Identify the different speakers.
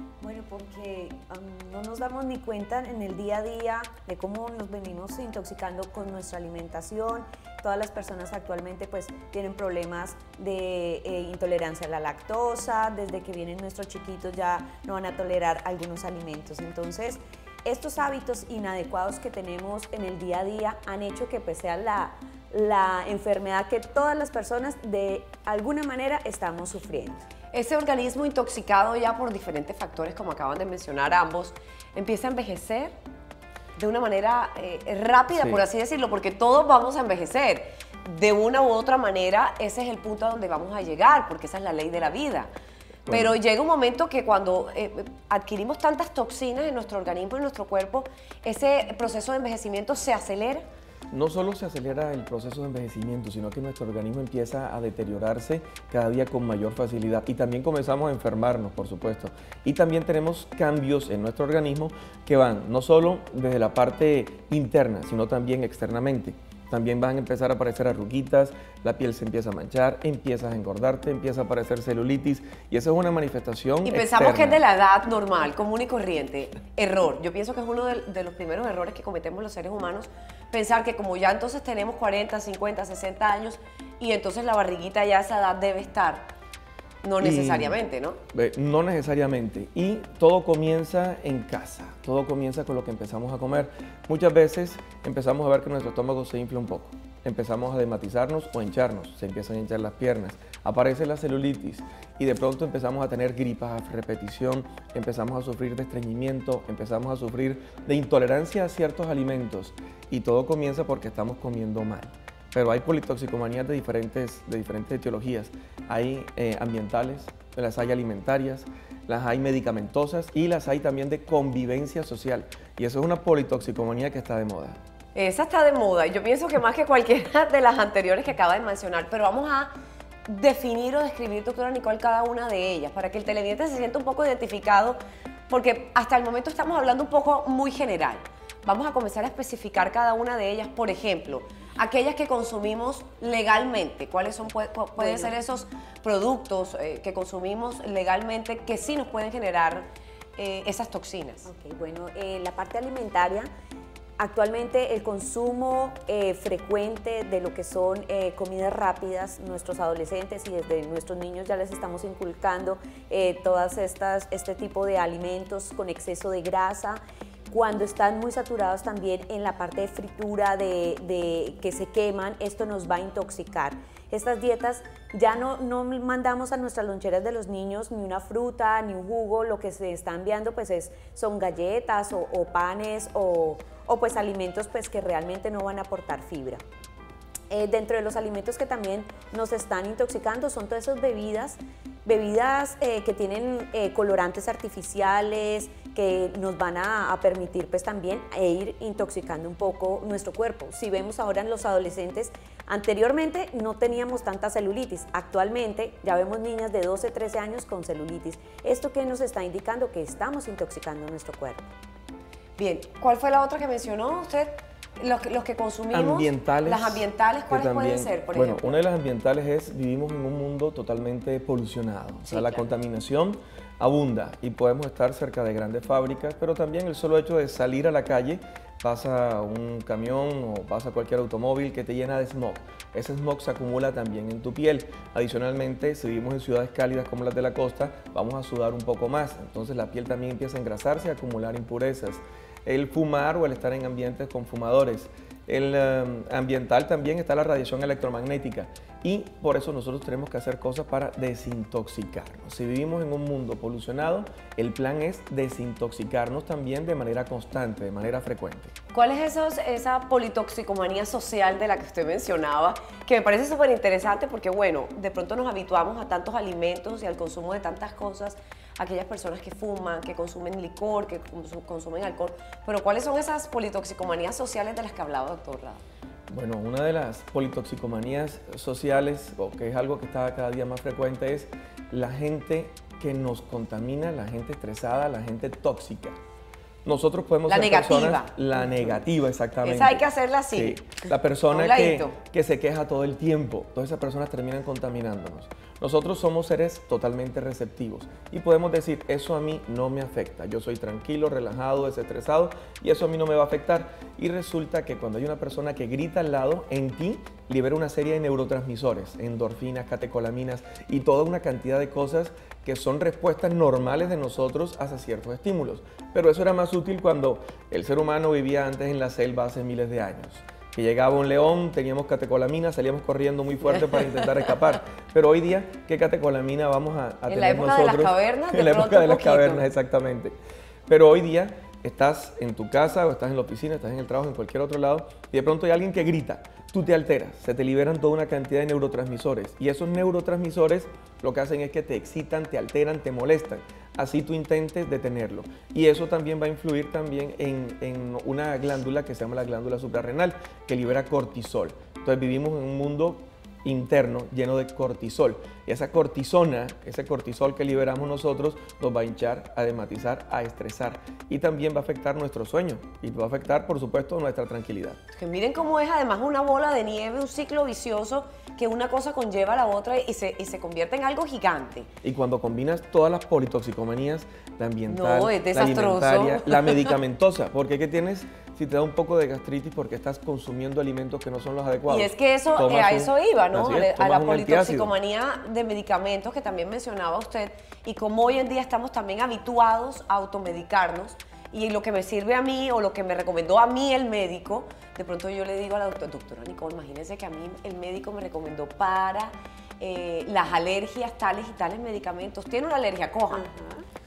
Speaker 1: Bueno, porque um, no nos damos ni cuenta en el día a día de cómo nos venimos intoxicando con nuestra alimentación. Todas las personas actualmente pues tienen problemas de eh, intolerancia a la lactosa, desde que vienen nuestros chiquitos ya no van a tolerar algunos alimentos. Entonces, estos hábitos inadecuados que tenemos en el día a día han hecho que pues sea la, la enfermedad que todas las personas de alguna manera estamos sufriendo.
Speaker 2: Ese organismo intoxicado ya por diferentes factores, como acaban de mencionar ambos, empieza a envejecer de una manera eh, rápida, por así decirlo, porque todos vamos a envejecer. De una u otra manera, ese es el punto a donde vamos a llegar, porque esa es la ley de la vida. Pero llega un momento que cuando eh, adquirimos tantas toxinas en nuestro organismo, en nuestro cuerpo, ese proceso de envejecimiento se acelera
Speaker 3: no solo se acelera el proceso de envejecimiento, sino que nuestro organismo empieza a deteriorarse cada día con mayor facilidad y también comenzamos a enfermarnos, por supuesto. Y también tenemos cambios en nuestro organismo que van no solo desde la parte interna, sino también externamente. También van a empezar a aparecer arruguitas, la piel se empieza a manchar, empiezas a engordarte, empieza a aparecer celulitis y esa es una manifestación.
Speaker 2: Y pensamos que es de la edad normal, común y corriente. Error. Yo pienso que es uno de, los primeros errores que cometemos los seres humanos, pensar que como ya entonces tenemos 40, 50, 60 años y entonces la barriguita ya a esa edad debe estar. No necesariamente, ¿no?
Speaker 3: No necesariamente. Y todo comienza en casa, todo comienza con lo que empezamos a comer. Muchas veces empezamos a ver que nuestro estómago se infla un poco. Empezamos a dematizarnos o hincharnos, se empiezan a hinchar las piernas, aparece la celulitis y de pronto empezamos a tener gripas a repetición, empezamos a sufrir de estreñimiento, empezamos a sufrir de intolerancia a ciertos alimentos y todo comienza porque estamos comiendo mal pero hay politoxicomanías de diferentes, de diferentes etiologías. Hay eh, ambientales, las hay alimentarias, las hay medicamentosas y las hay también de convivencia social. Y eso es una politoxicomanía que está de moda.
Speaker 2: Esa está de moda. Yo pienso que más que cualquiera de las anteriores que acaba de mencionar, pero vamos a definir o describir, doctora Nicole, cada una de ellas, para que el televidente se sienta un poco identificado, porque hasta el momento estamos hablando un poco muy general. Vamos a comenzar a especificar cada una de ellas, por ejemplo, aquellas que consumimos legalmente. ¿Cuáles son, pueden ser esos productos eh, que consumimos legalmente que sí nos pueden generar eh, esas toxinas?
Speaker 1: Bueno, eh, la parte alimentaria, actualmente el consumo frecuente de lo que son comidas rápidas, nuestros adolescentes y desde nuestros niños ya les estamos inculcando todas estas, este tipo de alimentos con exceso de grasa cuando están muy saturados también en la parte de fritura, de, que se queman, esto nos va a intoxicar. Estas dietas ya no, no mandamos a nuestras loncheras de los niños ni una fruta, ni un jugo, lo que se está enviando pues es, son galletas o, panes o, pues alimentos pues que realmente no van a aportar fibra. Eh, dentro de los alimentos que también nos están intoxicando son todas esas bebidas, bebidas eh, que tienen eh, colorantes artificiales, que nos van a, permitir pues también ir intoxicando un poco nuestro cuerpo. Si vemos ahora en los adolescentes, anteriormente no teníamos tanta celulitis, actualmente ya vemos niñas de 12, 13 años con celulitis. ¿Esto qué nos está indicando? Que estamos intoxicando nuestro cuerpo.
Speaker 2: Bien, ¿cuál fue la otra que mencionó usted? Los, los que consumimos.
Speaker 3: Ambientales.
Speaker 2: Las ambientales, ¿cuáles pueden ser,
Speaker 3: por bueno, una de las ambientales es vivimos en un mundo totalmente polucionado. o sea, la contaminación abunda y podemos estar cerca de grandes fábricas, pero también el solo hecho de salir a la calle, pasa un camión o pasa cualquier automóvil que te llena de smog. Ese smog se acumula también en tu piel. Adicionalmente, si vivimos en ciudades cálidas como las de la costa, vamos a sudar un poco más. Entonces la piel también empieza a engrasarse y a acumular impurezas. El fumar o el estar en ambientes con fumadores el em, ambiental también está la radiación electromagnética y por eso nosotros tenemos que hacer cosas para desintoxicarnos. Si vivimos en un mundo polucionado, el plan es desintoxicarnos también de manera constante, de manera frecuente.
Speaker 2: ¿Cuál es esa politoxicomanía social de la que usted mencionaba? Que me parece súper interesante porque, bueno, de pronto nos habituamos a tantos alimentos y al consumo de tantas cosas aquellas personas que fuman, que consumen licor, que consumen alcohol. Pero ¿cuáles son esas politoxicomanías sociales de las que hablaba, doctor
Speaker 3: Bueno, una de las politoxicomanías sociales, o que es algo que está cada día más frecuente, es la gente que nos contamina, la gente estresada, la gente tóxica. Nosotros podemos
Speaker 2: la negativa.
Speaker 3: la negativa, exactamente.
Speaker 2: Esa hay que hacerla así.
Speaker 3: La persona que, que, se queja todo el tiempo. Todas esas personas terminan contaminándonos. Nosotros somos seres totalmente receptivos y podemos decir, eso a mí no me afecta. Yo soy tranquilo, relajado, desestresado y eso a mí no me va a afectar. Y resulta que cuando hay una persona que grita al lado, en ti libera una serie de neurotransmisores, endorfinas, catecolaminas y toda una cantidad de cosas que son respuestas normales de nosotros hacia ciertos estímulos. Pero eso era más útil cuando el ser humano vivía antes en la selva hace miles de años. Que llegaba un león, teníamos catecolamina, salíamos corriendo muy fuerte para intentar escapar. Pero hoy día, ¿qué catecolamina vamos a, a
Speaker 2: tener nosotros? En la época de las cavernas,
Speaker 3: En la época de las cavernas, exactamente. Pero hoy día estás en tu casa o estás en la oficina, estás en el trabajo, en cualquier otro lado, y de pronto hay alguien que grita, tú te alteras, se te liberan toda una cantidad de neurotransmisores, y esos neurotransmisores lo que hacen es que te excitan, te alteran, te molestan, así tú intentes detenerlo. Y eso también va a influir también en, en una glándula que se llama la glándula suprarrenal, que libera cortisol. Entonces vivimos en un mundo interno lleno de cortisol. Y esa cortisona, ese cortisol que liberamos nosotros, nos va a hinchar, a dematizar, a estresar. Y también va a afectar nuestro sueño. Y va a afectar, por supuesto, nuestra tranquilidad.
Speaker 2: Que miren cómo es además una bola de nieve, un ciclo vicioso que una cosa conlleva a la otra y se, y se convierte en algo gigante.
Speaker 3: Y cuando combinas todas las politoxicomanías, la ambiental,
Speaker 2: No, es
Speaker 3: la alimentaria, la medicamentosa, porque ¿qué tienes si te da un poco de gastritis porque estás consumiendo alimentos que no son los adecuados?
Speaker 2: Y es que eso, eh, a
Speaker 3: un-
Speaker 2: eso iba, ¿no? A
Speaker 3: es,
Speaker 2: la- a, politoxicomanía de medicamentos que también mencionaba usted y como hoy en día estamos también habituados a automedicarnos y lo que me sirve a mí o lo que me recomendó a mí el médico, de pronto yo le digo a la doctora, doctora Nicole, imagínese que a mí el médico me recomendó para eh, las alergias tales y tales medicamentos. Tiene una alergia, coja.